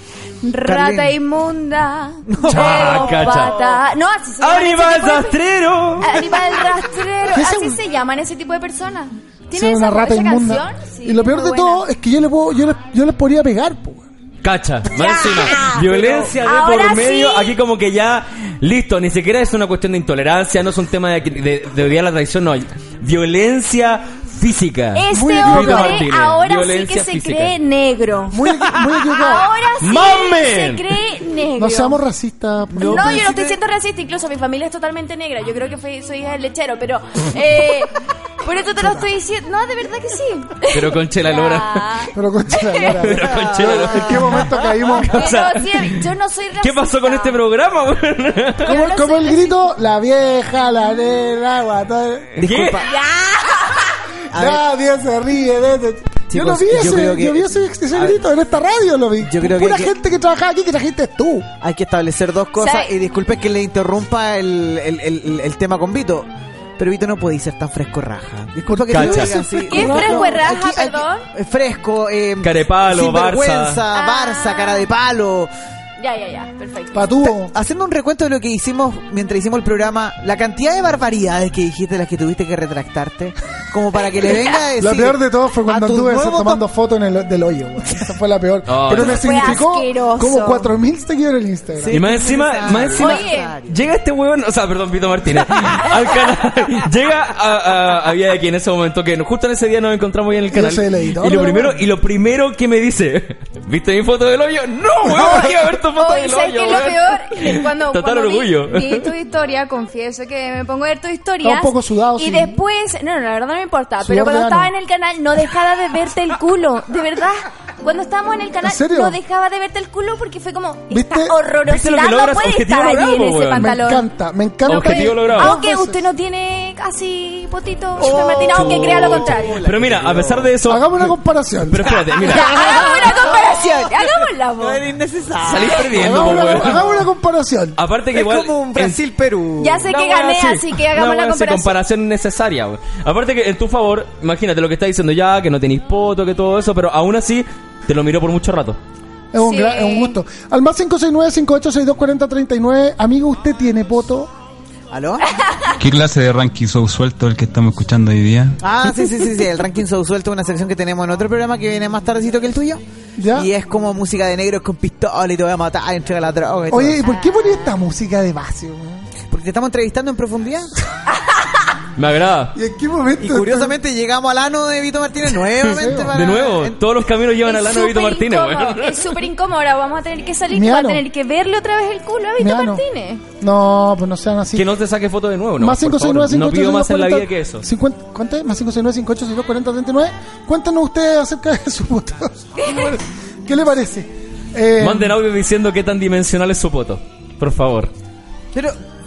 Rata Carlín. inmunda. Cha, Pero cacha. pata- No, así se llama. ¡Animal ese tipo de- rastrero! Animal rastrero. ¿Qué es Así un- se llaman ese tipo de personas. ¿Tiene Ser esa, una rata esa inmunda. canción? Sí, y lo peor muy de buena. todo es que yo, le puedo, yo, les, yo les podría pegar, pues. Cacha, más encima. Violencia de ahora por medio. sí. Aquí como que ya, listo, ni siquiera es una cuestión de intolerancia, no es un tema de, de, de odiar la traición, no. Violencia física. Muy eh, Este equivocado. hombre Martínez, ahora sí que violencia se física. cree negro. Muy, equi- muy equivocado. Ahora sí ¡Mamen! se cree negro. No seamos racistas. por No, favor. yo no estoy siendo racista, incluso mi familia es totalmente negra. Yo creo que fui- soy hija del lechero, pero. eh, Por eso te lo estoy diciendo. No, de verdad que sí. Pero con Chela Ya. Lora. Pero concha la lora. Pero con Chela Lora. ¿En qué momento caímos? Pero sea, sí, yo no soy racista. ¿Qué pasó con este programa, weón? Como, como el grito, la vieja, Ah. la nena, agua, todo. Disculpa. A ver, Nadie se ríe de ese. yo Chicos, lo vi yo ese, yo, creo que- vi ese, ese a ver. grito en esta radio, lo vi. Yo creo que- Pura que- gente que, trabajaba aquí, que trajiste tú. hay que establecer dos cosas Sí. y disculpe que le interrumpa el, el, el, el tema con Vito. Pero Vito no puede ser tan fresco raja. Disculpa que Cacha. te lo diga así. ¿Qué No, fresco no, raja, aquí hay que- perdón? eh, fresco, eh, Carepalo, sinvergüenza, Barça. Barça, cara de palo. Ya, ya, ya. Perfecto. Patúo. Haciendo un recuento de lo que hicimos mientras hicimos el programa, la cantidad de barbaridades que dijiste, las que tuviste que retractarte, como para que le venga a decir. Lo peor de todo fue a cuando tus anduve nuevos tomando fotos en el, del hoyo. güey. Esa fue la peor. No, Pero no. me Fue significó asqueroso. como 4.000 seguidores en Instagram. Sí, Y más qué encima, necesario. más encima Oye. llega este huevón, o sea, perdón, Pito Martínez, al canal, llega a, a, a Vía de aquí en ese momento, que justo en ese día nos encontramos ya en el canal. soy el editor, y lo ¿no? primero, y lo primero que me dice, ¿viste mi foto del hoyo? No, huevón, iba a ver tu foto Oye, del ¿sabes qué hoyo. es lo huevón. peor? Cuando, Total cuando vi- orgullo. Vi, tu historia, confieso que me pongo a ver tu historia. Estaba un poco sudado, Y sí. después, no, no, la verdad no me importa, Sudor pero cuando de estaba en ano. el canal no dejaba de verte el culo, de verdad. Cuando estábamos en el canal ¿En serio? no dejaba de verte el culo porque fue como, ¿Viste? está horrorosidad, ¿Viste lo que logras? no puede Objetivo estar allí en logrado, ese weón. me pantalón. encanta, me encanta. No puede- Objetivo logrado. Aunque Dos veces. Oh, usted no tiene casi potito Super Martín, aunque crea lo contrario. Pero mira, a pesar de eso, Hagamos una comparación. pero espérate, Ya, Ah. mira, hagamos una comparación, hagámosla vos. innecesario. salís perdiendo, Hagamos po, una, huevón. hagamos una comparación. Aparte que Es igual, como un en- Brasil-Perú. Ya sé Una que hueá gané, así que hagamos Una hueá la así, comparación. comparación necesaria. güey. Aparte que en tu favor, imagínate lo que está diciendo ya, que no tenéis poto, que todo eso, pero aún así te lo miró por mucho rato. Es un, Sí. gran- es un gusto. Al más 569-5862-4039. Amigo, ¿usted tiene poto? ¿Aló? ¿Qué clase de ranking show suelto el que estamos escuchando hoy día? Ah, sí, sí, sí, sí. El ranking show suelto, una sección que tenemos en otro programa que viene más tardecito que el tuyo. Ya. Y es como música de negros con pistola y te voy a matar, entrega la droga. y todo Oye, ¿y eso. por qué ponía esta música de base? güey? porque te estamos entrevistando en profundidad. Me agrada. ¿Y en qué momento? Y curiosamente llegamos al ano de Vito Martínez nuevamente. para- De nuevo, en- todos los caminos llevan Es al ano de Vito súper Martínez, güey. incómodo, Es súper incómodo. Ahora vamos a tener que salir Mi y va a ano. tener que verle otra vez el culo a Me Vito ano. Martínez. No, pues no sean así. Que no te saque foto de nuevo, ¿no? más por favor. 569 No pido más en la vida que eso. 50, ¿Cuánto es? Más 569 5862 4039 Cuéntanos ustedes acerca de su voto. ¿Qué le parece? Eh, Manden audio diciendo qué tan dimensional es su poto. Por favor. Pero